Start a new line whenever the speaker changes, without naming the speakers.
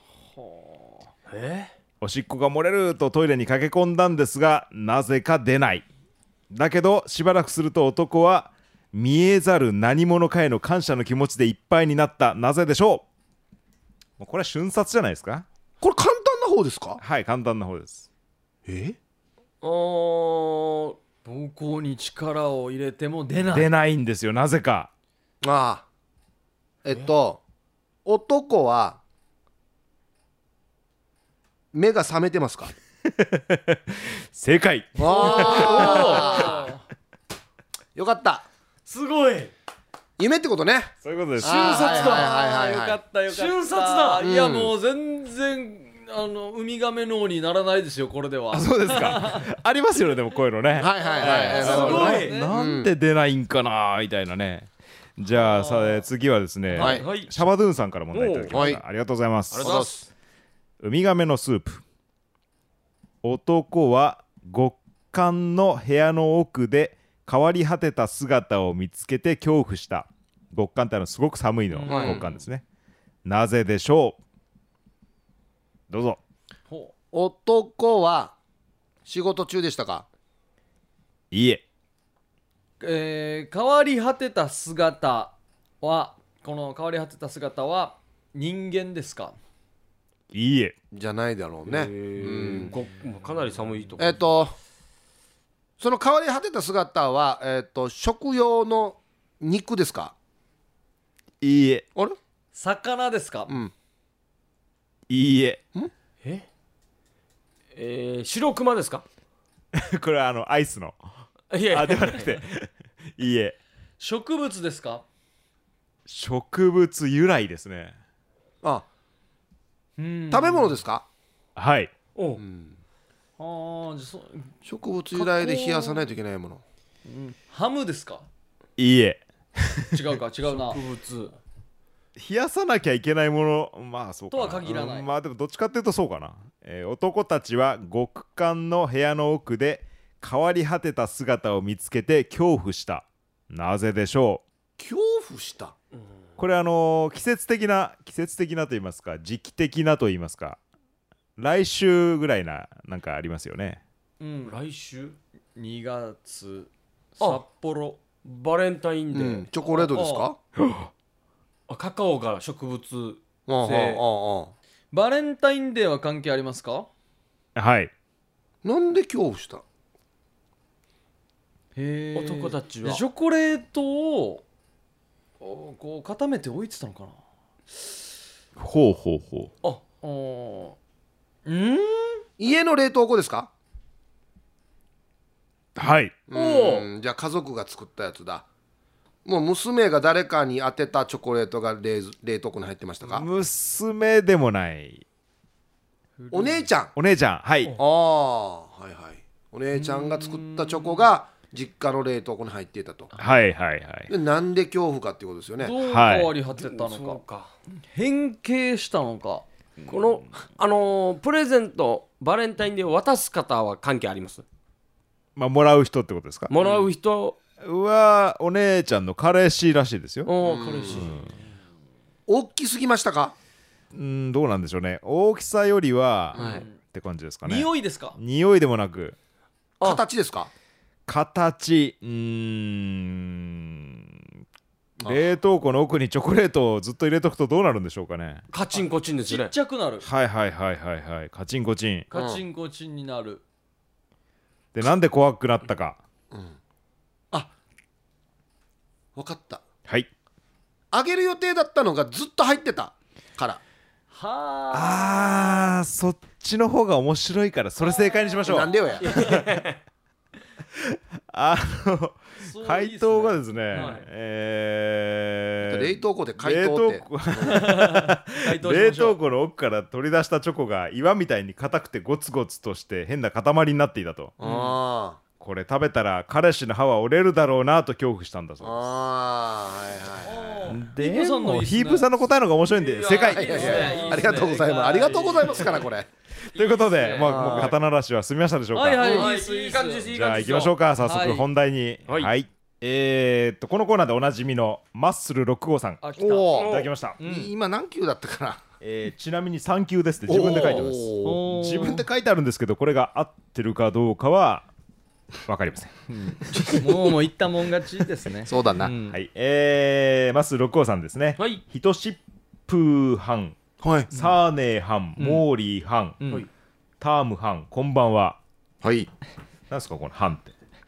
うおしっこが漏れるとトイレに駆け込んだんですがなぜか出ないだけどしばらくすると男は見えざる何者かへの感謝の気持ちでいっぱいになったなぜでしょうもうこれは瞬殺じゃないですか
これ簡単な方ですか
はい簡単な方です
え
おー
膀胱に力を入れても出ない
出ないんですよなぜか
ああえっと男は目が覚めてますか
正解
ああ よかった
すごい
夢ってことね
そういうことです
あー
瞬殺だ
はいはいはいはい
よかったよかった
瞬殺だ
いや
うん
もう全然あのウミガメ脳にならないですよこれでは
あそうですかありますよねでもこういうのね
はいはいはい
す
は
ごい
はい
ね
なんで出ないんかなみたいなねじゃあさあ次はですね、
はい
はい
シャバドゥンさんから問題いただきました、
おう
ありがとうございます
ありがとうございます
ウミガメのスープ男は極寒の部屋の奥で変わり果てた姿を見つけて恐怖した極寒ってあのすごく寒いの、
はい
極寒ですねなぜでしょうどうぞ
ほ
男は仕事中でしたか
いいえ
うえー変わり果てた姿はこの変わり果てた姿は人間ですか
いいえ
じゃないだろうね
うんごもうかなり寒いとこ
えっとその変わり果てた姿はえっと食用の肉ですか
いいえ
あれ
魚ですか
うん
いいえ
えー、白熊ですか
これはあのアイスの
いや
あ
いや
ではなくていいえ
植物ですか
植物由来ですね
あ
うん
食べ物ですか
はい
おう
ああじゃあそ
植物由来で冷やさないといけないもの
ハムですか
いいえ
違 うか違うな
植物
冷やさなきゃいけないものまあそうかな
とは限らない
うんまあでもどっちかっていうとそうかな、えー男たちは極寒の部屋の奥で変わり果てた姿を見つけて恐怖したなぜでしょ
恐怖した
うこれあのー季節的な季節的なと言いますか時期的なと言いますか来週ぐらいななんかありますよね
うん
来週
2月
あ
札幌
バレンタイン
う
デー、
んチョコレートですか
あカカオが植物
うんうんうん
せ
うん
バレンタインデーは関係ありますか
はい
なんで恐怖した
へー
男たちは
でチョコレートをおこう固めて置いてたのかな
ほうほうほう
あ
おーうん
家の冷凍庫ですか
はい
うんじゃあ家族が作ったやつだもう娘が誰かに当てたチョコレートが冷冷凍庫に入ってましたか
娘でもない
お姉ちゃんあ
お姉ちゃんはい
あはいはいお姉ちゃんが作ったチョコが実家の冷凍庫に入っていたと
はいはいはい
でなんで恐怖かっていうことですよね
どう
はい
変わり果てたのか,、
そうか
変形したのか
この、あのープレゼントバレンタインデーを渡す方は関係あります
まあもらう人ってことですか
もらう人、
はお姉ちゃんの彼氏らしいですよ
おお彼氏、
大きすぎましたか
うんどうなんでしょうね大きさよりは、
はい
って感じですかね
匂いですか
匂いでもなく
あ
形ですか
形うーん冷凍庫の奥にチョコレートをずっと入れとくとどうなるんでしょうかね
カチンコチンです
ち
よね
っちゃくなる
はいはいはいはいはいカチンコチン
カチンコチンになる、
でなんで怖くなったか
分かった
はい
あげる予定だったのがずっと入ってたから
はあ
あーそっちの方が面白いからそれ正解にしましょ
なん
う
でよや
あの
そういいっすね
回答がですね
はい
えー
冷凍庫で解凍って
冷庫
解凍し
冷
ましょ
凍
う
庫の奥から取り出したチョコが岩みたいに硬くてゴツゴツとして変な塊になっていたと
あ
これ食べたら彼氏の歯は折れるだろうなと恐怖したんだ
あ
そう
ああはいはいはい
で
ヒープ
す
さんのいいっすね
ヒープさんの答えの方が面白いんで正
いや
解
いやい
いいです
や
ね
ありがとうございますありがとうございますからこれ
ということ
いいっ
です
ね
まあもう刀らしは済みましたでしょうか
はいはい
はい
いいっす
いい感じですいい
じゃあ
感じ
行
です
きましょうか早
は
速
い
本題に
はい
はいえーっとこのコーナーでおなじみのマッスル6号さんい
あ来た
お
た
お
だきました
今何球だったかな
えーちなみに3級ですって自分で書いてます
おー
自分で書いてあるんですけどこれが合ってるかどうかは分かりません
もうもういったもん勝ちですね
そうだな
うん
はい、えー、マス六王さんですね。
はい
ヒトシップーハン、
はい
サーネーハン、モーリーハン、
うん
タームハン、こんばんは。
はい
なんですかこのハンって。